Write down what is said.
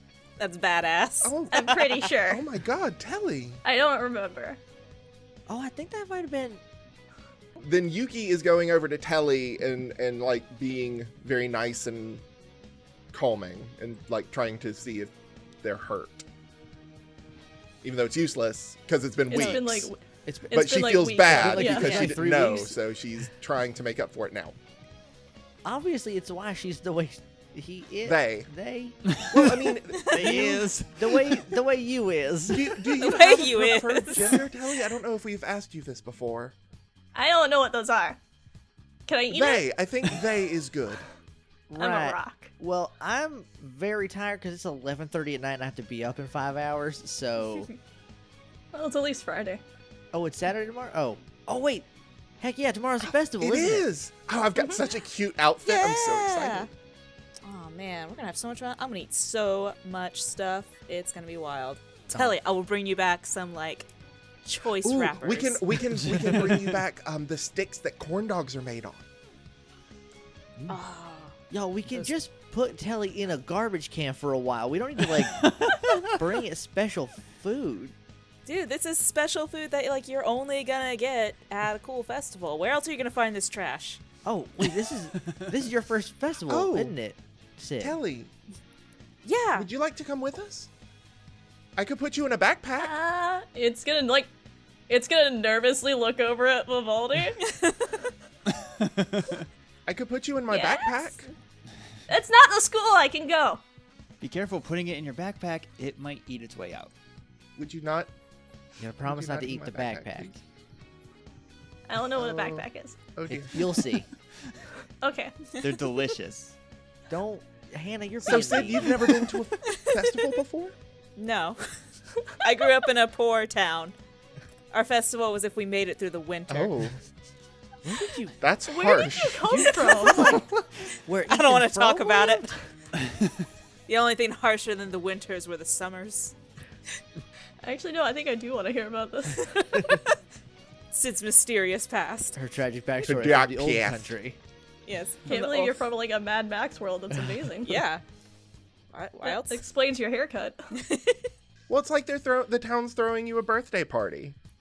that's badass. Oh, I'm pretty oh sure. my God, Telly! I don't remember. oh, I think that might have been. Then Yuki is going over to Telly and and like being very nice and calming and like trying to see if they're hurt, even though it's useless because it's been It's weeks. been like w- It's been, It's but she been, like, feels weeks. bad Like, because yeah. she Three didn't know, weeks. so she's trying to make up for it now. obviously it's why she's the way he is. They. They. Well, I mean, Yes. The way the way you is. do, do you way have a you preferred is. gender, Telly? I don't know if we've asked you this before. I don't know what those are. Can I eat it? they, I think they is good. I'm right. a rock. Well, I'm very tired because it's 11:30 at night and I have to be up in five hours. So, Well, it's at least Friday. oh, it's Saturday tomorrow. Oh, oh wait, heck yeah, tomorrow's the festival. it isn't is. Oh, I've got such a cute outfit. I'm so excited. Oh man, we're gonna have so much fun. I'm gonna eat so much stuff. It's gonna be wild. Telly, I will bring you back some like choice Ooh, wrappers. we can we can we can bring you back um, the sticks that corn dogs are made on. Oh, Yo, we can just put Telly in a garbage can for a while. We don't need to like bring it special food. dude, this is special food that like you're only gonna get at a cool festival. Where else are you gonna find this trash? Oh wait, this is this is your first festival, Oh. isn't it? Sid? Telly, Yeah. would you like to come with us? I could put you in a backpack. Uh, it's gonna like, it's gonna nervously look over at Vivaldi. I could put you in my Yes? backpack. That's not the school I can go. Be careful putting it in your backpack. It might eat its way out. Would you not? You know, promise you not not to eat eat my the backpack, backpack. please? I don't know what a Oh. backpack is. Oh dear. It- you'll see. Okay. They're delicious. Don't, Hannah. You're So being Sid, mean. you've never been to a festival before? No. I grew up in a poor town. Our festival was if we made it through the winter. Oh. Where did you? that's Where did you come from? Where I don't want to talk about it. the only thing harsher than the winters were the summers. Actually, no. I think I do want to hear about this. Sid's mysterious past. Her tragic backstory dark from the old cast. country. Yes. from Can't the believe you're old- from like a Mad Max world. That's amazing. Yeah. Why, why That else? explains your haircut. Well, it's like they're throw- the town's throwing you a birthday party.